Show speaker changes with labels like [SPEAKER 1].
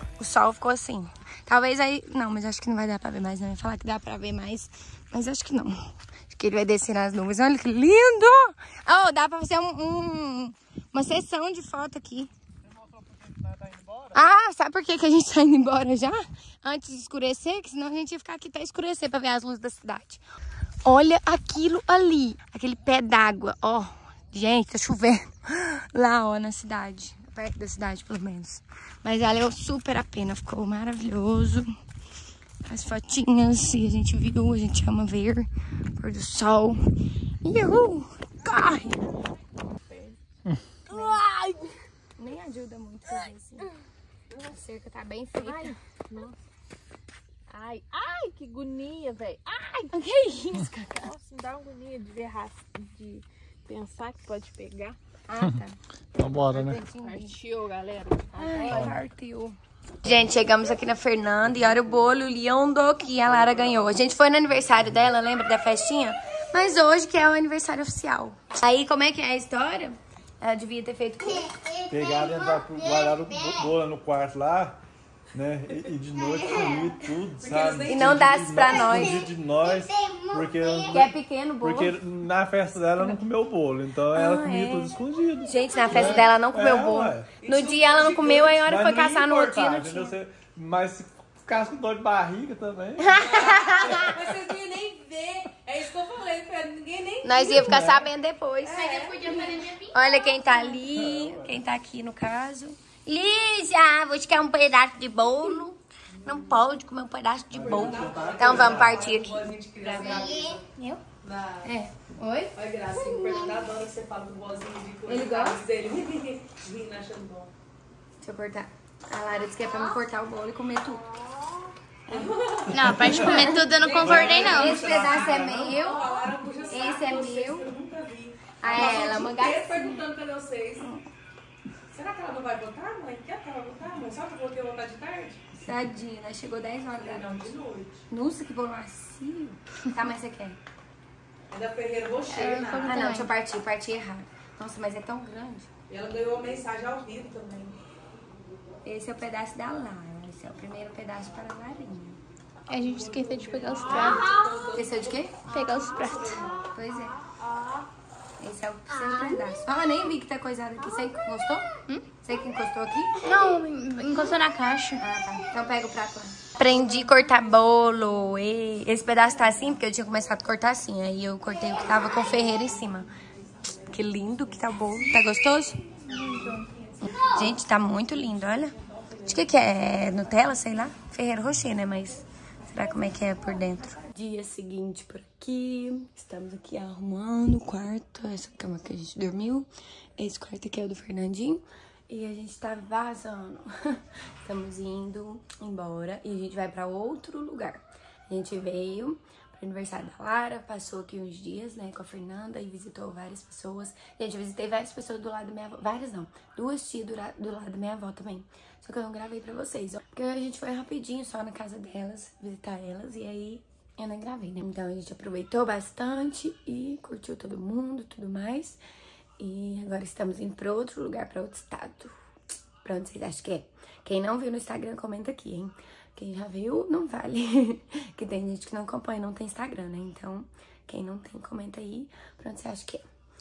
[SPEAKER 1] O sol ficou assim. Talvez aí... Não, mas acho que não vai dar pra ver mais, não. Eu ia falar que dá pra ver mais, mas acho que não. Acho que ele vai descer nas nuvens. Olha que lindo! Oh, dá pra fazer um, um- uma sessão de foto aqui. Ah, sabe por que, que a gente tá indo embora já? Antes de escurecer, que senão a gente ia ficar aqui até escurecer pra ver as luzes da cidade. Olha aquilo ali, aquele pé d'água, ó. Gente, tá chovendo lá, ó, na cidade. Perto da cidade, pelo menos. Mas valeu super a pena, ficou maravilhoso. As fotinhas, e a gente viu, a gente ama ver. Pôr do sol. Uhul! Corre! Ai! Nem ajuda muito fazer assim. A cerca tá bem feita.
[SPEAKER 2] Ai, ai, que agonia, velho. Ai,
[SPEAKER 1] Que isso, Cacá?
[SPEAKER 2] nossa, me dá uma agonia de ver de pensar que pode pegar.
[SPEAKER 1] Ah, tá.
[SPEAKER 3] Então bora, né?
[SPEAKER 2] Partiu, galera.
[SPEAKER 1] Ai, partiu. Gente, chegamos aqui na Fernanda e olha o bolo lindo que a Lara ganhou. A gente foi no aniversário dela, lembra da festinha? Mas hoje que é o aniversário oficial. Aí, como é que é a história? Ela devia ter feito...
[SPEAKER 3] Pegaram e guardaram o bo- bolo no quarto lá, né? E, e de noite comi tudo, sabe?
[SPEAKER 1] E não dá pra nós.
[SPEAKER 3] De nós, porque,
[SPEAKER 1] Que é pequeno o bolo.
[SPEAKER 3] porque na festa dela não comeu o bolo, então ela
[SPEAKER 1] Ah,
[SPEAKER 3] comia
[SPEAKER 1] é?
[SPEAKER 3] tudo escondido.
[SPEAKER 1] Gente, na festa dela não comeu
[SPEAKER 3] É,
[SPEAKER 1] bolo.
[SPEAKER 3] ué.
[SPEAKER 1] No dia ela não comeu, aí a hora foi caçar no outro dia não tinha.
[SPEAKER 3] Você- Mas se Ficasse com dor de barriga também.
[SPEAKER 4] Mas vocês não iam nem ver. É isso que eu falei. Ninguém nem
[SPEAKER 1] Nós ia ficar sabendo depois.
[SPEAKER 5] Pintura.
[SPEAKER 1] Olha quem tá ali, quem tá aqui no caso. Lígia, você quer um pedaço de bolo? Não pode comer um pedaço de bolo. Então vamos partir aqui. Eu? É. Oi?
[SPEAKER 4] Olha, Gracinha, o Fernando adora que você fala do vozinho de coisa.
[SPEAKER 1] Ele gosta?
[SPEAKER 4] dele. Rindo, achando bom.
[SPEAKER 1] Deixa eu cortar. A Lara disse que é pra me cortar o bolo e comer tudo.
[SPEAKER 5] Não, a parte de comer tudo eu não concordei, não.
[SPEAKER 1] Esse pedaço é meu. Esse é meu.
[SPEAKER 4] Eu.
[SPEAKER 1] Ah, é, ela é uma gatinha.
[SPEAKER 4] perguntando cadê vocês. Será que ela não vai votar, mãe? Quer que ela votar, mãe? Só que eu vou ter votar de tarde?
[SPEAKER 1] Tadinha, né? chegou 10 horas da
[SPEAKER 4] Não, de noite.
[SPEAKER 1] Nossa, que bolo macio. Tá, mas você quer?
[SPEAKER 4] É da Ferreira Rocher,
[SPEAKER 1] Ah,
[SPEAKER 4] né?
[SPEAKER 1] não, deixa eu partir, parti errado. Nossa, mas é tão grande.
[SPEAKER 4] E ela ganhou uma mensagem ao vivo também.
[SPEAKER 1] Esse é o pedaço da Lara. Esse é o primeiro pedaço para a Larinha.
[SPEAKER 5] A gente esqueceu de pegar os pratos.
[SPEAKER 1] Esqueceu de quê?
[SPEAKER 5] Pegar os pratos.
[SPEAKER 1] Pois é. Esse é o seu pedaço. Ah, eu nem vi que tá coisado aqui. Você que encostou? Hum? Você que encostou aqui?
[SPEAKER 5] Não, encostou na caixa.
[SPEAKER 1] Ah, tá. Então pega o prato lá. Aprendi a cortar bolo. E esse pedaço tá assim, porque eu tinha começado a cortar assim. Aí eu cortei o que tava com ferreira em cima. Que lindo que tá o bolo. Tá gostoso? Gente, tá muito lindo, olha. De que que é? Nutella, sei lá? Ferreiro Rocher, né? Mas será como é que é por dentro? Dia seguinte por aqui. Estamos aqui arrumando o quarto. Essa cama que a gente dormiu. Esse quarto aqui é o do Fernandinho. E a gente tá vazando. Estamos indo embora e a gente vai pra outro lugar. A gente veio pro aniversário da Lara, passou aqui uns dias, né, com a Fernanda e visitou várias pessoas. Gente, eu visitei várias pessoas do lado da minha avó. Várias não. Duas tias do, do lado da minha avó também. Só que eu não gravei pra vocês, ó. Porque a gente foi rapidinho só na casa delas, visitar elas. E aí eu não gravei, né? Então a gente aproveitou bastante e curtiu todo mundo, tudo mais. E agora estamos indo pra outro lugar, pra outro estado. Pra onde vocês acham que é? Quem não viu no Instagram, comenta aqui, hein? Quem já viu, não vale. que tem gente que não acompanha, não tem Instagram, né? Então, quem não tem, comenta aí pra onde você que é.